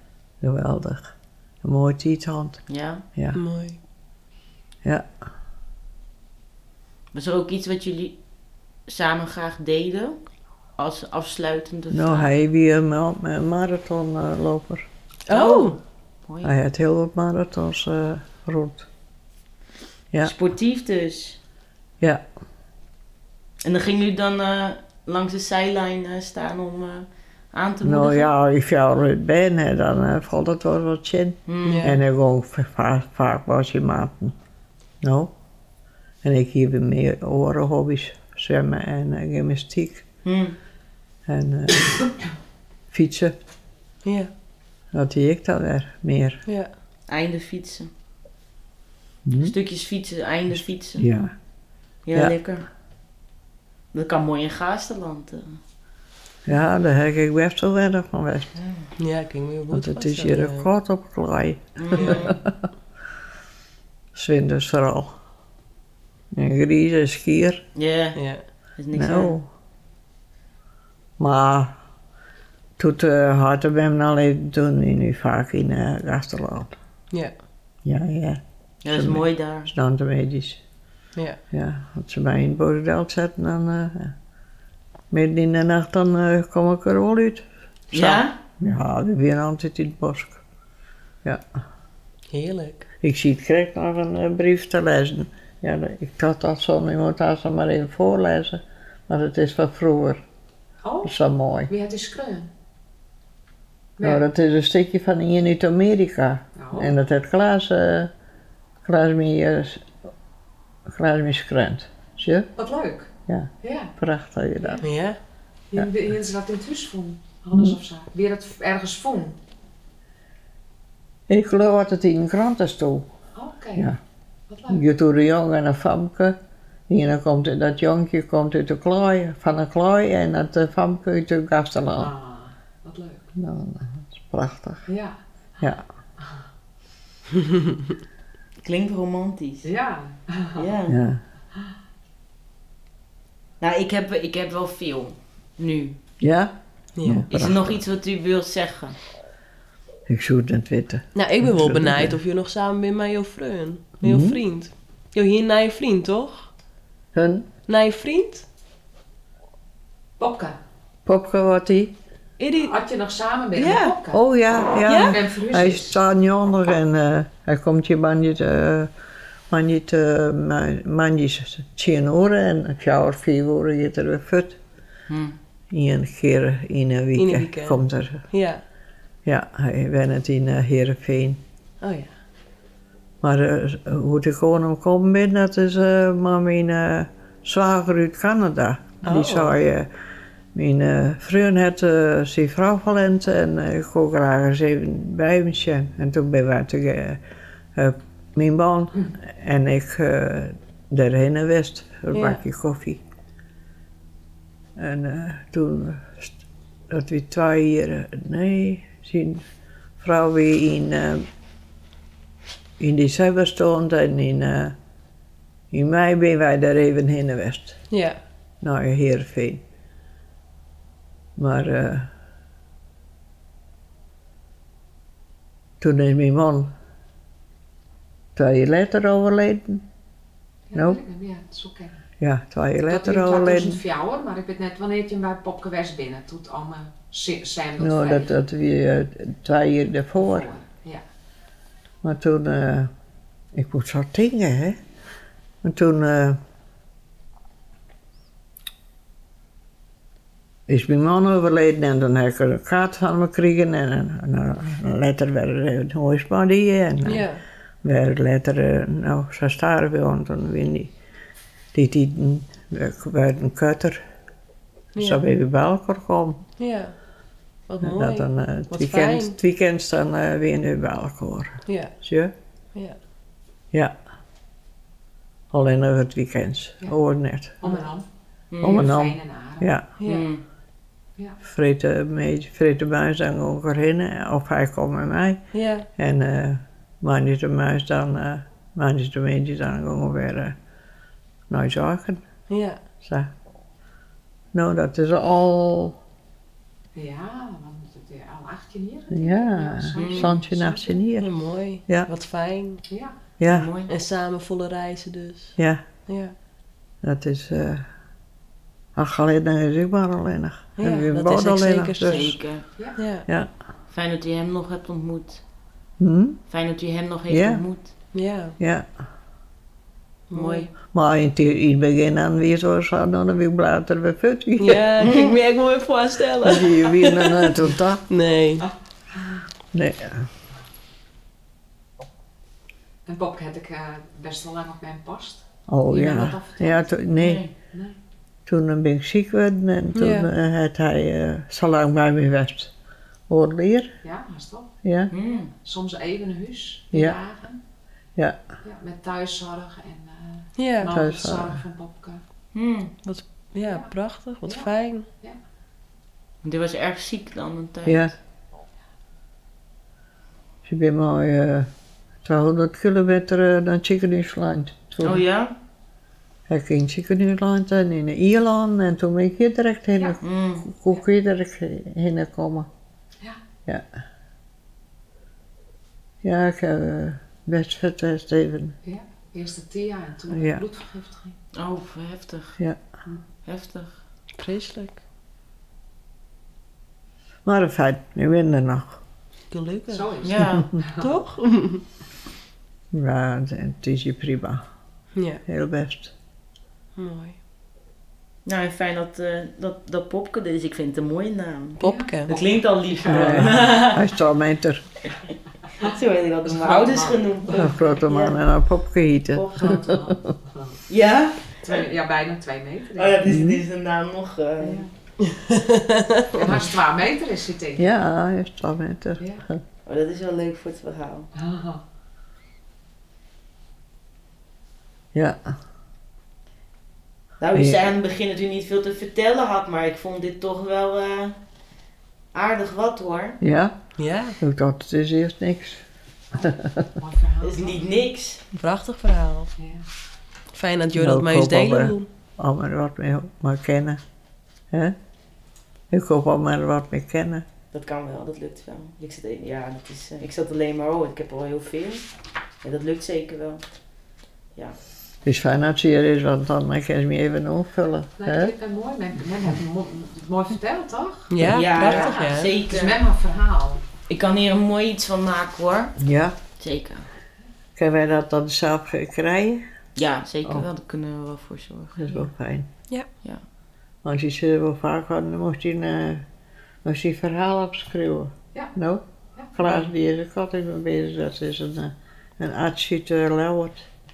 Geweldig. Een mooie tiethand. Ja. Ja. Mooi. Ja. Was er ook iets wat jullie samen graag deden? Als afsluitende Nou, vraag? hij wie een ma- een marathonloper. Oh! Mooi. Hij had heel wat marathons eh, rond. ja. Sportief dus. Ja. En dan ging jullie dan eh, langs de zijlijn eh, staan om eh, aan te moedigen? Nou ja, als je al uit bent, hè, dan eh, valt het wel wat zin. Hmm. Ja. En dan gewoon va- vaak, vaak was je maten. Nou. En ik heb meer orenhobby's. Zwemmen en eh, gymnastiek. Hmm. En eh, fietsen. Ja, Dat deed ik dan weer meer. ja. Einde fietsen. Hm? Stukjes fietsen, einde fietsen. Ja. Ja, Ja. lekker. Dat kan mooi in Gaasterland. eh. Ja, daar heb ik best wel weinig van weg. Ja, ik ging weer Want goed het vast is hier aan, ook eh, kort op klei. Hmm. Zwinders vooral. En Gries en Schier. Ja, Ja. dat is niks aan. Nou. Maar toen eh hadden we hem alleen doen we nu vaak in eh Gasterland. Ja. Ja, ja. Ja, dat is mooi daar. Dus dan de medisch. Ja. Ja, als ze mij in het Bozendeld zetten, dan eh, midden in de nacht dan eh, kom ik er wel uit. Ja? Ja, we zijn altijd in het bos. Heerlijk. Ik zie het krijg nog een eh, brief te lezen. Ja, dat- ik dacht dat zo, je moet daar zo maar in voorlezen. Maar het is van vroeger, Oh, dat is zo mooi. wie had die skreun? Nou, dat is een stukje van hier uit Amerika. Oh. En dat heeft Klaas, eh Klaas meer geskrend. Zie je? Wat leuk. Ja. Ja. Prachtig je dat. Ja. Hier hier ze dat in het huis vonden. Anders of zo. Weer dat ergens vonden. Ik geloof dat het in een krant is toe. Oké. Ja. Oh, Wat leuk. Je doet een jong en een famke. En dan komt, dat jonkje komt uit de klooi, van een klooi en dat eh, famke uit de gastenland. Ah, wat leuk. Nou, dat is prachtig. Ja. Ja. Klinkt romantisch. Ja. Ja. Ja. Nou, ik heb, ik heb wel veel. Nu. Ja? ja. Is er nog iets wat u wilt zeggen? Ik zoet het weten. Nou, ik ben wel Zullen we benijd doen? of je nog samen bent met jouw vriend. Met jouw Mhm. vriend. Jo, hier naar je vriend, toch? Hun Naar je vriend? Popka. popke wat die? Is die... Had je nog samen bent Ja. met Popka? Oh ja, ja. Ja? Ik ben verhuisd. Hij staat niet onder en eh, hij komt je man niet, eh, man niet, eh, ma- man niet tien uur en ik zou er vier uur je er weer fut. Hm. Eén keer Hmm. in een week, In een weekend. komt er. Ja. Ja, hij went het in eh Heerenveen. Oh ja. Maar eh, hoe ik gewoon omkomen ben, dat is eh maar mijn eh, zwager uit Canada. Oh. Die zei, eh, mijn eh, vriend had eh, zijn vrouw verlend en eh, ik wou graag eens even bij hem zijn. En toen ben ik tegen eh, mijn man en ik eh daarheen geweest, een Ja. bakje koffie. En eh, toen, st- dat we twee hier, eh, nee, zien vrouw weer in, eh, in december stond en in, eh, in mei ben wij daar even heen geweest Ja. naar Heerenveen. Maar eh, toen is mijn man twee jaar later overleden. Ja, Nou. dat weet ik niet. Ja, het is oké. Ja, twee jaar Dat in later overleden. 2004, maar ik weet net wanneer je bij Popke West binnen. Toen allemaal si- zijn dat Nou, vrij. dat, dat we eh, twee jaar daarvoor. Ja. Maar toen, eh, ik moest zo dingen, hè. Maar toen eh, is mijn man overleden en toen heb ik een kaart van me gekregen en een, een, een letter werd er een huisbody en eh, Ja. werd letter, eh, nou, ze staren we want toen weer niet. Die tieten werd- werd een kutter. Ja. Zo ben je bij elkaar gekomen. Ja. Wat En dat mooi. dan, eh, het Wat weekend, fijn. het weekend dan eh, weer nu bij elkaar. Ja. Zie je? Ja. Ja. Alleen nog het weekend. Ja. Hoor net. Om en om. Mm. Om en om. Fijn en aardig. Ja, Ja. Mm. vreet de, meid- vreet de muis dan ook erin. Of hij komt met mij. Ja. En eh, maar niet de muis dan, eh, maar niet de meisje dan gewoon weer eh, naar zorgen. Ja. Zo. Nou, dat is al, Ja, want het eh, is al 18 jaar. ja, Mm. soms- zandje nacht en hier. Ja, mooi. Ja. Wat fijn. Ja, Ja, Mooi. En samen volle reizen dus. ja, Ja. dat is, eh ach, alleen dan is ik maar alleen nog. Ja, En wie dat wordt is echt alleen nog, zeker dus- Zeker. Ja. Fijn dat u hem nog hebt ontmoet. Hm? Fijn dat u hem nog heeft Ja. ontmoet. Ja. Ja, Mooi. maar in het, in het begin dan weer zo zo, dan weer later weer fut. Ja, ik merk me weer voorstellen. Die weer naar naar tot dat. Nee. Nee, en Bob had ik eh, best wel lang op mijn past. oh Je bent ja. dat al verteld. Ja, toen- nee. Nee. Toen ben ik ziek geworden en toen Ja. eh, had hij eh, zo lang bij me geweest. Oorleer, Ja, maar stop. ja. Mm. Soms even een huis. Ja. dagen. Ja. ja. Met thuiszorg en eh Ja. thuiszorg. mantelzorg van Bobke. Mm. Ja, prachtig. Wat Ja. fijn. Die was erg ziek dan een tijd. ja. Dus ik ben maar eh, 200 kilometer eh, naar Chickenhuisland. Toen Oh ja? heb ik in Chickenhuisland en in Ierland en toen ben ik hier direct heen, Ja. Mm. kon ik hier direct heen gekomen. Ja. Ja. Ja, ik heb eh, best vertest even. Eerst de Thea en toen Ja. bloedvergiftiging. Oh, heftig. Ja. Heftig. Vreselijk. Maar in feite, ik ben er nog. Gelukkig. Zo is het. Ja. Toch? Ja, het is hier prima. Ja. Heel best. Mooi. nou, en fijn dat, eh, dat, dat Popke er is. Ik vind het een mooie naam. Popke. Het klinkt al lief. Eh, hij is al meter. Zo weet ik dat. Mijn ouders genoemd. Een grote man en een popke hieten. Groot man. Ja? Twee- Ja, bijna twee meter. Oh, dat is, dit is de naam nog... eh, En als het 12 meter is, zit ik. Ja, hij is al meter. Ja. Oh, dat is wel leuk voor het verhaal. Ah, Ja, Nou, u Ja. zei aan het begin dat u niet veel te vertellen had, maar ik vond dit toch wel eh, aardig wat hoor. ja. Ja. Ik dacht, het is eerst niks. Mooi verhaal. Dat is niet niks. Prachtig verhaal. Ja. Fijn dat jullie Nou, dat ik mij eens hoop wel, delen eh, doen. Al maar wat mee maar kennen. hè? Ik hoop al maar wat mee kennen. Dat kan wel, dat lukt wel. Ik zat, e- ja, dat is, eh, ik zat alleen maar, oh, ik heb al heel veel. Ja, dat lukt zeker wel. Het is fijn als het hier is, want dan kan je me even opvullen. Nou, hè? ik vind het mooi. Men, men heeft het mo- het mooi verteld, toch? Ja, prachtig ja. Het is Zeker. met mijn verhaal. Ik kan hier een mooi iets van maken hoor. Ja. Zeker. Kunnen wij dat dan zelf krijgen? Ja, zeker Oh. wel. Daar kunnen we wel voor zorgen. Dat is wel fijn. Ja. Ja. Als je ze wel vaak had, dan moest hij, eh, moest hij verhaal opschrijven. Ja. Nou, Ja. Klaas die is ook altijd mee bezig. Dat is een, eh, een arts uit eh, Lauwert.